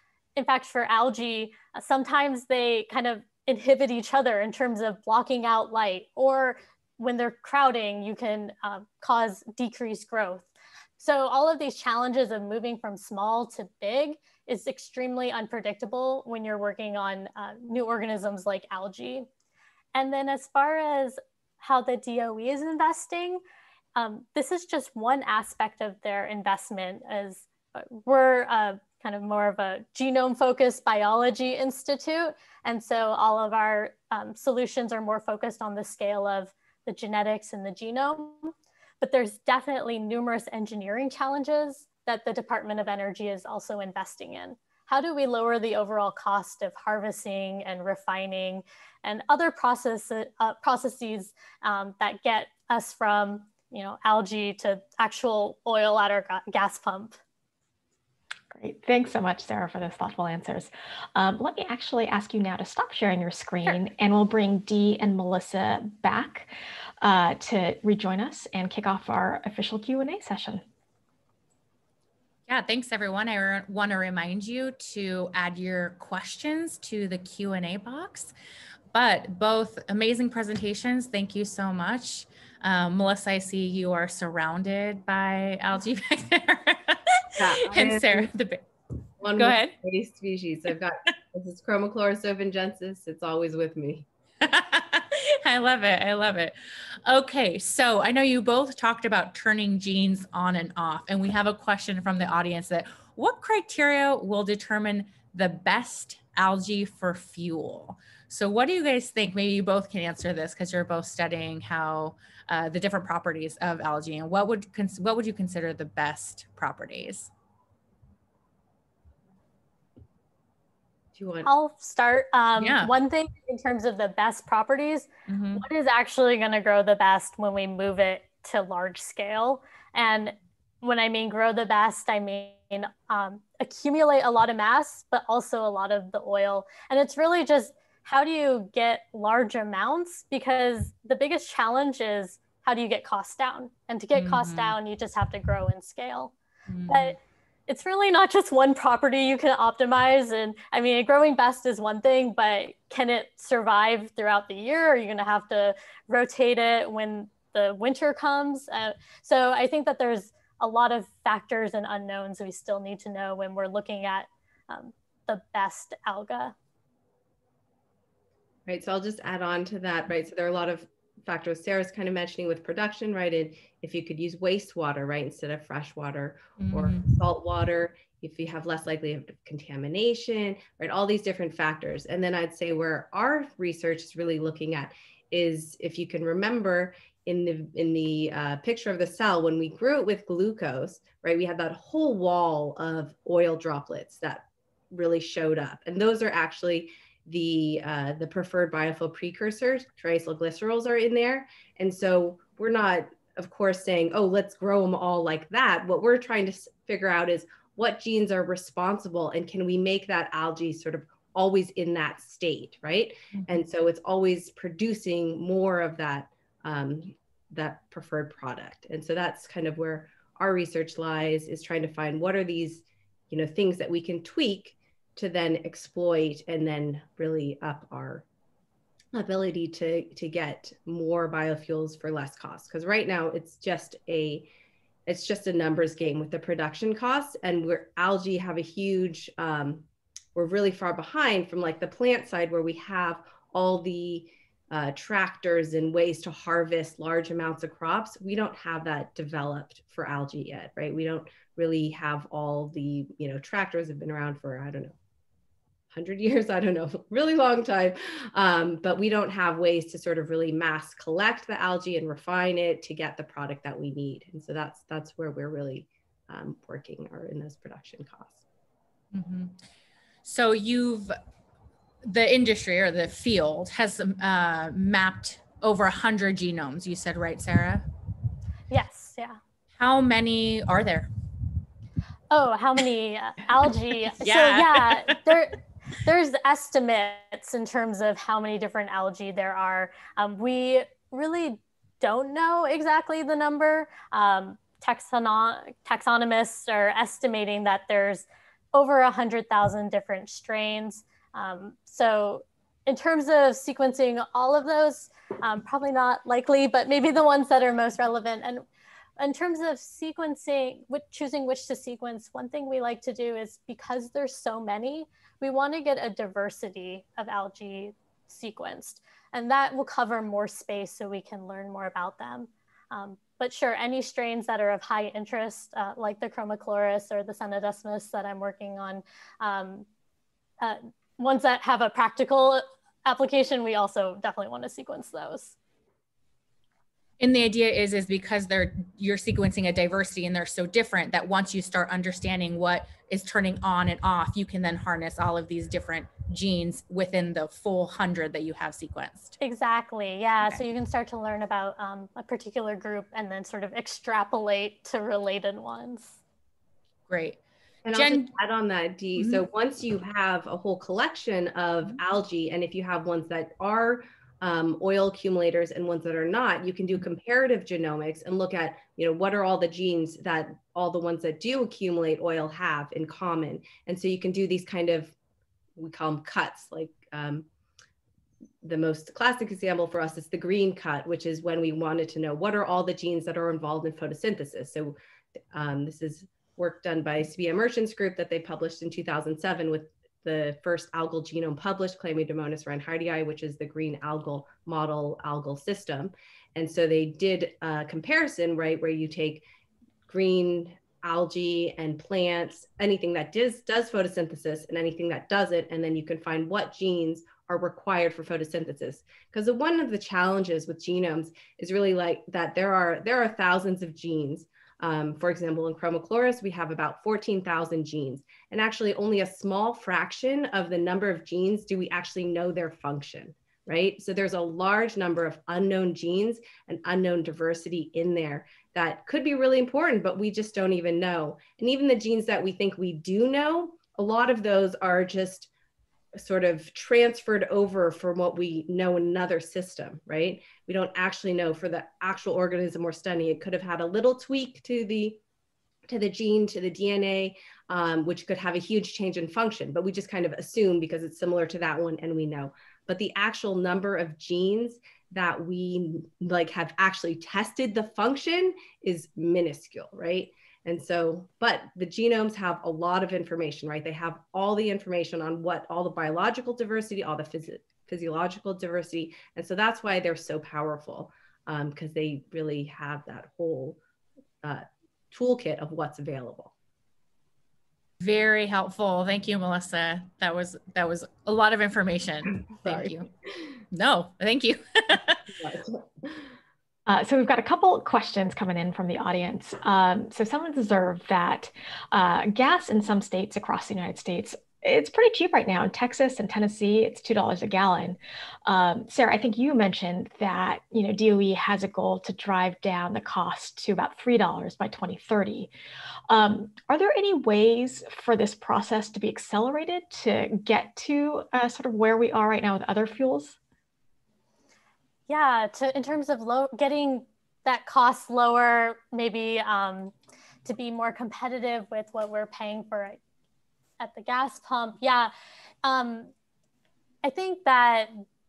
in fact, for algae, uh, sometimes they kind of inhibit each other in terms of blocking out light, or when they're crowding, you can uh, cause decreased growth. So all of these challenges of moving from small to big is extremely unpredictable when you're working on uh, new organisms like algae. And then as far as how the DOE is investing, um, this is just one aspect of their investment as uh, we're uh, kind of more of a genome focused biology institute. And so all of our um, solutions are more focused on the scale of the genetics and the genome. But there's definitely numerous engineering challenges that the Department of Energy is also investing in. how do we lower the overall cost of harvesting and refining and other process, uh, processes um, that get us from you know, algae to actual oil at our gas pump. Great. Thanks so much, Sarah, for those thoughtful answers. Um, let me actually ask you now to stop sharing your screen sure. and we'll bring Dee and Melissa back uh, to rejoin us and kick off our official Q&A session. Yeah, thanks everyone. I want to remind you to add your questions to the Q&A box. But both amazing presentations. Thank you so much. Um, Melissa, I see you are surrounded by algae back there. Yeah, and Sarah, the one go ahead. species. I've got this is Chromochloris zofingiensis. It's always with me. I love it. I love it. Okay, so I know you both talked about turning genes on and off, and we have a question from the audience that what criteria will determine the best algae for fuel? So, what do you guys think? Maybe you both can answer this because you're both studying how uh, the different properties of algae, and what would what would you consider the best properties? Do you want? I'll start. Um, yeah. One thing in terms of the best properties, mm-hmm. what is actually going to grow the best when we move it to large scale? And when I mean grow the best, I mean um, accumulate a lot of mass, but also a lot of the oil. And it's really just how do you get large amounts? Because the biggest challenge is how do you get costs down? And to get mm-hmm. costs down, you just have to grow and scale. Mm-hmm. But it's really not just one property you can optimize. And I mean, growing best is one thing, but can it survive throughout the year? Are you going to have to rotate it when the winter comes? Uh, so I think that there's a lot of factors and unknowns we still need to know when we're looking at um, the best alga. Right. So I'll just add on to that. Right. So there are a lot of factors Sarah's kind of mentioning with production, right? And if you could use wastewater, right, instead of fresh water mm. or salt water, if you have less likelihood of contamination, right? All these different factors. And then I'd say where our research is really looking at is if you can remember in the in the uh, picture of the cell when we grew it with glucose, right? We had that whole wall of oil droplets that really showed up, and those are actually the uh, the preferred biofuel precursors, triacylglycerols are in there. And so we're not, of course, saying, oh, let's grow them all like that. What we're trying to figure out is what genes are responsible and can we make that algae sort of always in that state, right? Mm-hmm. And so it's always producing more of that um, that preferred product. And so that's kind of where our research lies is trying to find what are these, you know, things that we can tweak to then exploit and then really up our ability to to get more biofuels for less cost. Because right now it's just a it's just a numbers game with the production costs. And we're algae have a huge um, we're really far behind from like the plant side where we have all the uh, tractors and ways to harvest large amounts of crops. We don't have that developed for algae yet right? We don't really have all the you know tractors have been around for i don't know 100 years, I don't know, really long time. Um, but we don't have ways to sort of really mass collect the algae and refine it to get the product that we need. And so that's that's where we're really um, working or in those production costs. Mm-hmm. So you've the industry or the field has uh, mapped over 100 genomes. You said right, Sarah? Yes. Yeah. How many are there? Oh, how many uh, algae? yeah. So yeah, there there's estimates in terms of how many different algae there are. Um, we really don't know exactly the number. Um, taxonom- taxonomists are estimating that there's over 100,000 different strains. Um, so in terms of sequencing all of those, um, probably not likely, but maybe the ones that are most relevant. And in terms of sequencing, choosing which to sequence, one thing we like to do is because there's so many, we want to get a diversity of algae sequenced. And that will cover more space so we can learn more about them. Um, but sure, any strains that are of high interest, uh, like the Chromochloris or the Scenedesmus that I'm working on, um, uh, ones that have a practical application, we also definitely want to sequence those. And the idea is is because they're you're sequencing a diversity and they're so different that once you start understanding what is turning on and off, you can then harness all of these different genes within the full hundred that you have sequenced. Exactly. Yeah. Okay. So you can start to learn about um, a particular group and then sort of extrapolate to related ones. Great. And Jen, I'll just add on that, Dee. Mm-hmm. So once you have a whole collection of mm-hmm. algae, and if you have ones that are um, oil accumulators and ones that are not, you can do comparative genomics and look at, you know, what are all the genes that all the ones that do accumulate oil have in common. And so you can do these kind of, we call them cuts, like um, the most classic example for us is the green cut, which is when we wanted to know what are all the genes that are involved in photosynthesis. So um, this is work done by Sabeeha Merchant's group that they published in 2007 with the first algal genome published, Chlamydomonas reinhardtii, which is the green algal model algal system. And so they did a comparison, right, where you take green algae and plants, anything that does, does photosynthesis and anything that doesn't, and then you can find what genes are required for photosynthesis. Because one of the challenges with genomes is really like that there are there are thousands of genes um, for example, in Chromochloris, we have about 14,000 genes, and actually only a small fraction of the number of genes do we actually know their function, right? So there's a large number of unknown genes and unknown diversity in there that could be really important, but we just don't even know. And even the genes that we think we do know, a lot of those are just sort of transferred over from what we know in another system, right? We don't actually know for the actual organism we're studying. It could have had a little tweak to the to the gene, to the DNA, um, which could have a huge change in function, but we just kind of assume because it's similar to that one and we know. But the actual number of genes that we like have actually tested the function is minuscule, right? And so, but the genomes have a lot of information, right? They have all the information on what all the biological diversity, all the phys- physiological diversity. And so that's why they're so powerful because um, they really have that whole uh, toolkit of what's available. Very helpful. Thank you, Melissa. That was that was a lot of information. Thank you. No, thank you. Uh, so we've got a couple questions coming in from the audience. Um, so someone's observed that uh, gas in some states across the United States it's pretty cheap right now in Texas and Tennessee. It's two dollars a gallon. Um, Sarah, I think you mentioned that you know DOE has a goal to drive down the cost to about three dollars by 2030. Um, are there any ways for this process to be accelerated to get to uh, sort of where we are right now with other fuels? Yeah to in terms of low getting that cost lower maybe um, to be more competitive with what we're paying for at the gas pump. Yeah um, i think that